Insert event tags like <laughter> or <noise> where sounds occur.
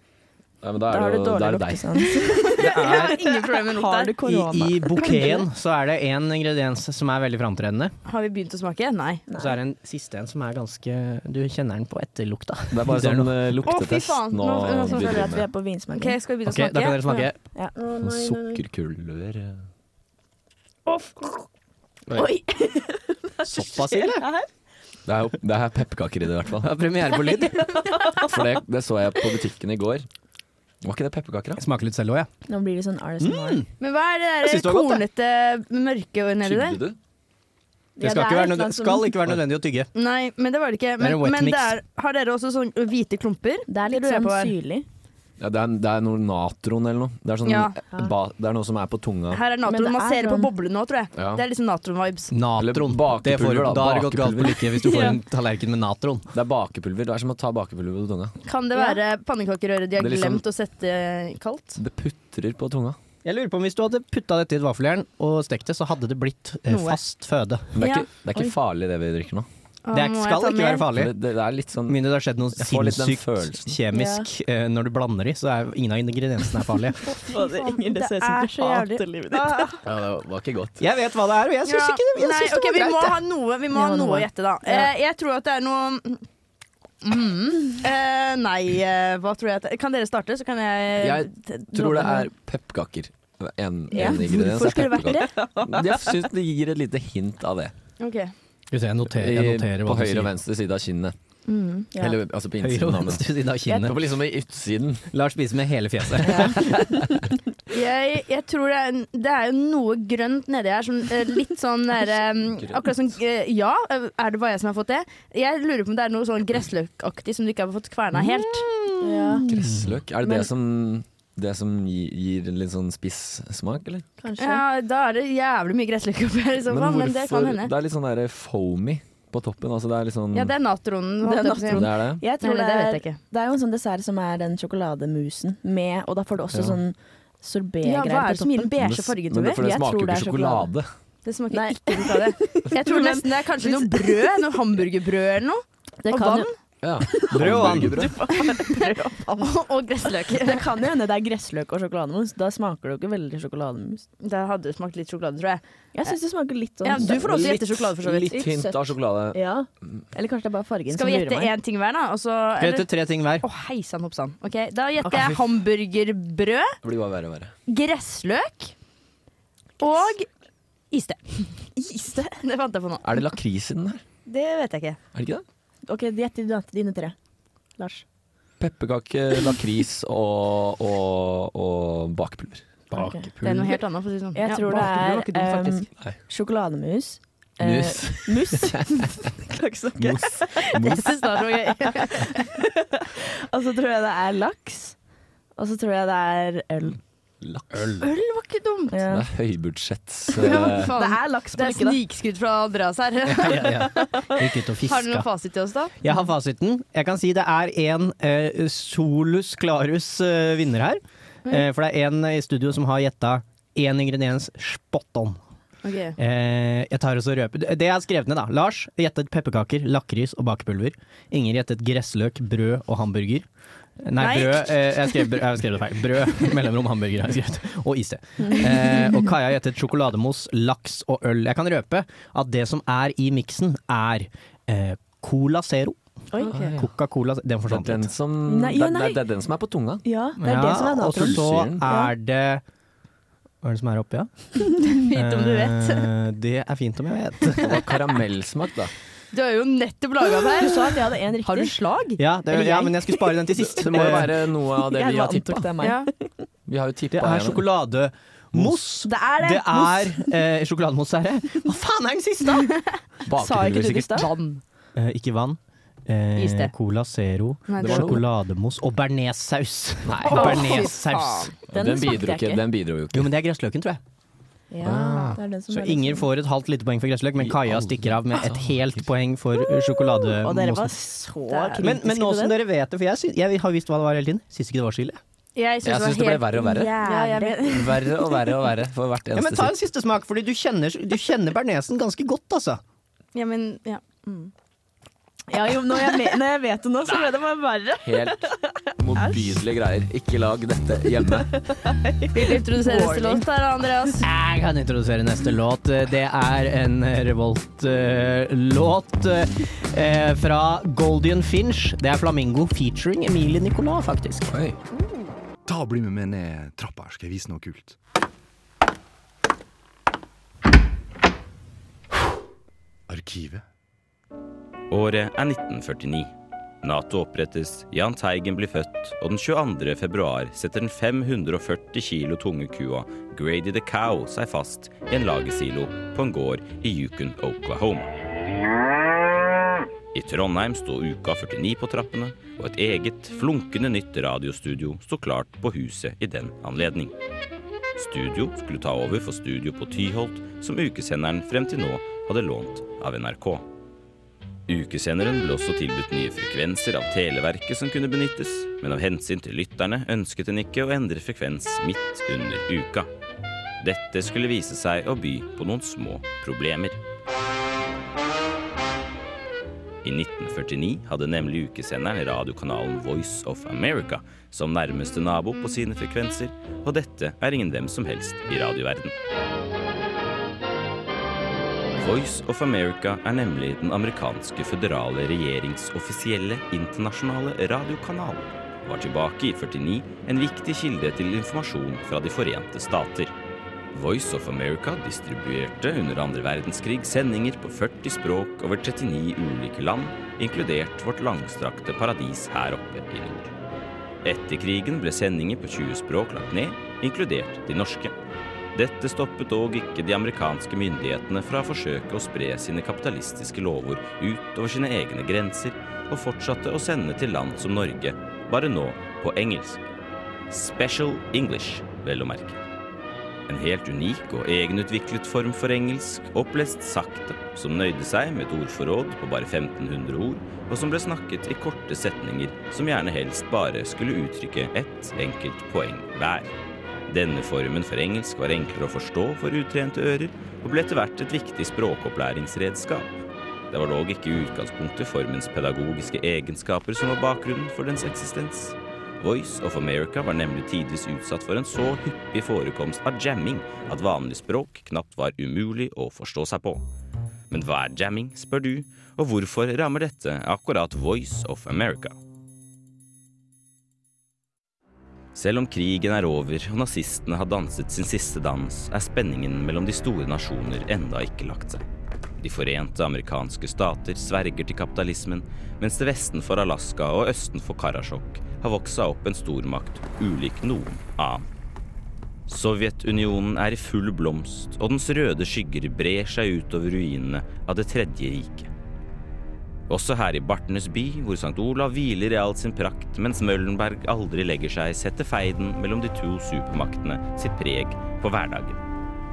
Ja, men da Da har er det, du jo- dårlig da er det deg. <laughs> sånn. <laughs> Jeg har ingen problemer med Har du lukta. I, I bouqueten så er det én ingrediens som er veldig framtredende. <laughs> Har vi begynt å smake? Nei. Og så er det en siste en som er ganske Du kjenner den på etterlukta. Det er bare Hvis <laughs> det er sånn noe. eh, luktetest nå. nå føler jeg at vi er begynner på vinsmaking. Ok, skal vi begynne Ok, å da smake? kan dere smake. Ja. med. Sånn sukkerkulør. Oi! <laughs> Såpass ille? Det er, jo- det er pepperkaker i det, i hvert fall. Det er premiere på <laughs> lyd. For det, det så jeg på butikken i går. Var ikke det pepperkaker, da? Smaker litt selv òg, jeg. <laughs> Nå blir det sånn RSMR. Men hva er det Mm. Jeg synes der det var godt, kornete, mørke nedi der? du? Det skal, ikke være nødvendig, sånn- skal ikke være nødvendig å tygge. Nei, men det var det ikke. Det er Men, en wet men det mix. er, har dere også sånne hvite klumper? Det er litt lurer jeg sånn på her. syrlig. Ja, det, er, det er noe natron eller noe. Det er, sånn, Ja. ba, det er noe som er på tunga. Her er Men det natron. Man er ser det på sånn- boblene nå, tror jeg. Ja. Det er liksom natron-vibes. Natron. Det får, bakepulver, da. da har det gått galt på Bakepulver. lykke hvis du <laughs> får Ja. en tallerken med natron. Det er bakepulver. Det er som å ta bakepulver på tunga. Kan det være pannekakerøre de har Det er liksom- glemt å sette kaldt? Det putrer på tunga. Jeg lurer på om Hvis du hadde putta dette i et vaffeljern og stekt det, så hadde det blitt eh, Noe. fast føde. Men det er Ja. ikke, det er ikke Oi. farlig det vi drikker nå. Det Å, er, må jeg skal ta ikke være mer? farlig. Det, det er litt sånn Mindre det har skjedd noe Jeg får litt den sinnssykt kjemisk eh, når du blander i, så er ingen av ingrediensene er farlige. Fader, Ingrid, det ser ut som er du så hater jævlig. livet ditt. <laughs> Ah. <laughs> Ja, det var ikke godt. Jeg vet hva det er, og jeg syns Ja, ikke det, jeg nei, syns det ok, var greit. Vi må jeg. ha noe, vi Vi må ha noe å gjette, da. Ja. Eh, jeg tror at det er noe mm, eh, Nei, eh, hva tror jeg at Kan dere starte, så kan jeg Jeg tror det er pepperkaker. en, Ja, en ingrediens. hvorfor er skulle det vært pepperkake. det? <laughs> Jeg syns det gir et lite hint av det. Ok. Hvis jeg noterer, I- jeg noterer hva på du høyre og sier. venstre side av kinnet. Mm, ja. Eller altså på Høyre innsiden. og da, men- venstre side av kinnet. Det var liksom i utsiden. Lars spiser med hele fjeset. Jeg, jeg tror det er, en- det er jo noe grønt nedi her, som eh, litt sånn der, eh, Akkurat som eh, Ja, er det bare jeg som har fått det? Jeg lurer på om det er noe sånn gressløkaktig som du ikke har fått kverna helt. <laughs> Gressløk. Er det Men- det som, det som gir, gir litt sånn spissmak, eller? Ja, da er det jævlig mye <laughs> gressløk oppi her i så fall, men det kan hende. Det er litt sånn der foamy på toppen. Altså det er litt sånn Ja, det er natronen. Det er holdt jeg på å si. natronen. Det er det? Jeg tror Nei, det, det er, vet jeg ikke. det er jo en sånn dessert som er den sjokolademusen med, og da får du også Ja. sånn Ja, sorbetgreier på toppen. hva er det som gir den beige fargen til Men det- For det Jeg smaker tror jo det ikke er sjokolade. Det smaker ikke sjokolade. Jeg tror nesten det er kanskje noe brød, noe hamburgerbrød eller noe. og kan vann. Ja. Brød og vann. <laughs> og gressløk. <laughs> <laughs> Det kan jo hende det er gressløk og sjokolademus. Da smaker det jo ikke veldig sjokolademus. Da hadde det smakt litt sjokolade, tror jeg. Jeg syns det smaker litt sånn Ja, du får også gjette sjokolade, for så vidt. Litt hint av sjokolade. Ja. Eller kanskje det er bare fargen Skal vi som gjette lurer meg. én ting hver, da? Og så, Skal jeg gjette tre ting hver? Å, hei sann, hopp sann. sånn. Ok, Da gjetter Ok. jeg hamburgerbrød, Det blir bare verre og verre. gressløk og iste. Iste? Det fant jeg på nå. Er det lakris i den der? Det vet jeg <laughs> ikke. Er det ikke det? Ok, gjett dine- dine tre. Lars. Pepperkake, lakris og, og, og bakpulver. Det er noe helt annet, for å si det sånn. Jeg Ja, tror bakepulver var det ikke er dumt, faktisk. em, sjokolademus. eh, Mus. mus. <laughs> Kan ikke snakke. Mus. Mus. Jeg synes det var <laughs> og så tror jeg det er laks. Og så tror jeg det er øl. Øl. Øl var ikke dumt. Det er høybudsjetts... <laughs> eh, Det er laks på lykke, da. Det er snikskudd fra Andreas <laughs> her. ja, ja. Gikk ut og fiska. Har du noen fasit til oss, da? Jeg har fasiten. Jeg kan si det er en eh, solus clarus eh, vinner her. Oi. Eh, for det er en i studio som har gjetta én ingrediens spot on. Ok. Eh, jeg tar også røpe. Det jeg har skrevet ned, da. Lars gjettet pepperkaker, lakris og bakepulver. Inger gjettet gressløk, brød og hamburger. Nei, Nei. brød eh, jeg, skrev, brød- jeg har skrevet det feil. Brød, <laughs> mellomrom, hamburger har jeg skrevet. Og iste. Eh, og Kaja gjettet sjokolademos, laks og øl. Jeg kan røpe at det som er i miksen, er eh, Cola Zero. Oi. Ah, Coca-Cola Den forsvant Den som, Nei, ja, det, nei. det, det er den som er på tunga. Ja, det er det som er Og naturlig. så Ja. er det Hva er det som er oppi, da? Fint om du vet. Eh, det er fint om jeg <laughs> vet. Det var karamellsmak, da. Du har jo nettopp laga det her. Du sa at jeg hadde én riktig. Har du slag? Ja, det, Eller ja, jeg? men jeg skulle spare den til sist. <laughs> Det må jo Eh, være noe av det Jeg vi har antok tippa. det er meg. Vi har jo tippa Det er sjokolademos. Det er det. Det er eh, sjokolademos, er det. Hva faen er den siste? Sa ikke du det i stad? Vann. Eh, ikke vann. Eh, Iste. Cola Zero, Nei, det var noe. sjokolademos og bearnéssaus. Nei, Åh, <laughs> fy bearnéssaus. faen. Den Den bidro smakte jeg ikke- ikke. den bidro jo ikke. Ah. Jo, men det er gressløken, tror jeg. det er den som er Så liksom- Inger får et halvt lite poeng for gressløk, men Kaja stikker av med et helt poeng for eh, sjokolademosen. Og dere var så kritiske men, men nå til som det. dere vet det, for jeg, sy- jeg har visst hva det var hele tiden, syns ikke det var så ille. Jeg Jeg syns det ble verre og verre. <laughs> Verre og verre og verre for hvert Ja, men eneste ta en siste smak, fordi du kjenner, du kjenner bearnésen ganske godt, altså. Ja, men ja. Mm. Ja, jo, når, jeg, me- når jeg vet det nå, så ble det bare verre. Helt motbydelige greier. Ikke lag dette hjemme. Vil du introdusere neste låt der, Andreas? Jeg kan introdusere neste låt. Det er en Revolt-låt eh, fra Goldian Finch. Det er Flamingo featuring Emilie Nicolas, faktisk. Ta og Bli med meg ned trappa, her, skal jeg vise noe kult. Arkivet. Året er 1949. Nato opprettes, Jahn Teigen blir født, og den 22. februar setter den 540 kilo tunge kua Grady the Cow seg fast i en lagersilo på en gård i Yukon, Oklahoma. I Trondheim sto Uka 49 på trappene, og et eget, flunkende nytt radiostudio sto klart på huset i den anledning. Studio skulle ta over for studio på Tyholt, som ukesenderen frem til nå hadde lånt av NRK. Ukesenderen ble også tilbudt nye frekvenser av Televerket som kunne benyttes, men av hensyn til lytterne ønsket den ikke å endre frekvens midt under uka. Dette skulle vise seg å by på noen små problemer. I 1949 hadde nemlig ukesenderen radiokanalen Voice of America som nærmeste nabo på sine frekvenser, og dette er ingen hvem som helst i radioverden. Voice of America er nemlig den amerikanske føderale regjerings offisielle internasjonale radiokanal. var tilbake i 49 en viktig kilde til informasjon fra De forente stater. Voice of America distribuerte under andre verdenskrig sendinger på 40 språk over 39 ulike land, inkludert vårt langstrakte paradis her oppe i nord. Etter krigen ble sendinger på 20 språk lagt ned, inkludert de norske. Dette stoppet dog ikke de amerikanske myndighetene fra å forsøke å spre sine kapitalistiske lovord utover sine egne grenser, og fortsatte å sende til land som Norge, bare nå på engelsk. Special English, vel å merke. En helt unik og egenutviklet form for engelsk, opplest sakte, som nøyde seg med et ordforråd på bare 1500 ord, og som ble snakket i korte setninger som gjerne helst bare skulle uttrykke ett enkelt poeng hver. Denne formen for engelsk var enklere å forstå for utrente ører, og ble etter hvert et viktig språkopplæringsredskap. Det var dog ikke i utgangspunktet formens pedagogiske egenskaper som var bakgrunnen for dens eksistens. Voice of America var nemlig tidvis utsatt for en så hyppig forekomst av jamming at vanlig språk knapt var umulig å forstå seg på. Men hva er jamming, spør du, og hvorfor rammer dette akkurat Voice of America? Selv om krigen er over og nazistene har danset sin siste dans, er spenningen mellom de store nasjoner enda ikke lagt seg. De forente amerikanske stater sverger til kapitalismen, mens det vesten for Alaska og østen for Karasjok har vokst seg opp en stormakt ulik noen annen. Sovjetunionen er i full blomst, og dens røde skygger brer seg utover ruinene av Det tredje riket. Også her i Bartenes by, hvor St. Olav hviler i all sin prakt, mens Møllenberg aldri legger seg, setter feiden mellom de to supermaktene sitt preg på hverdagen.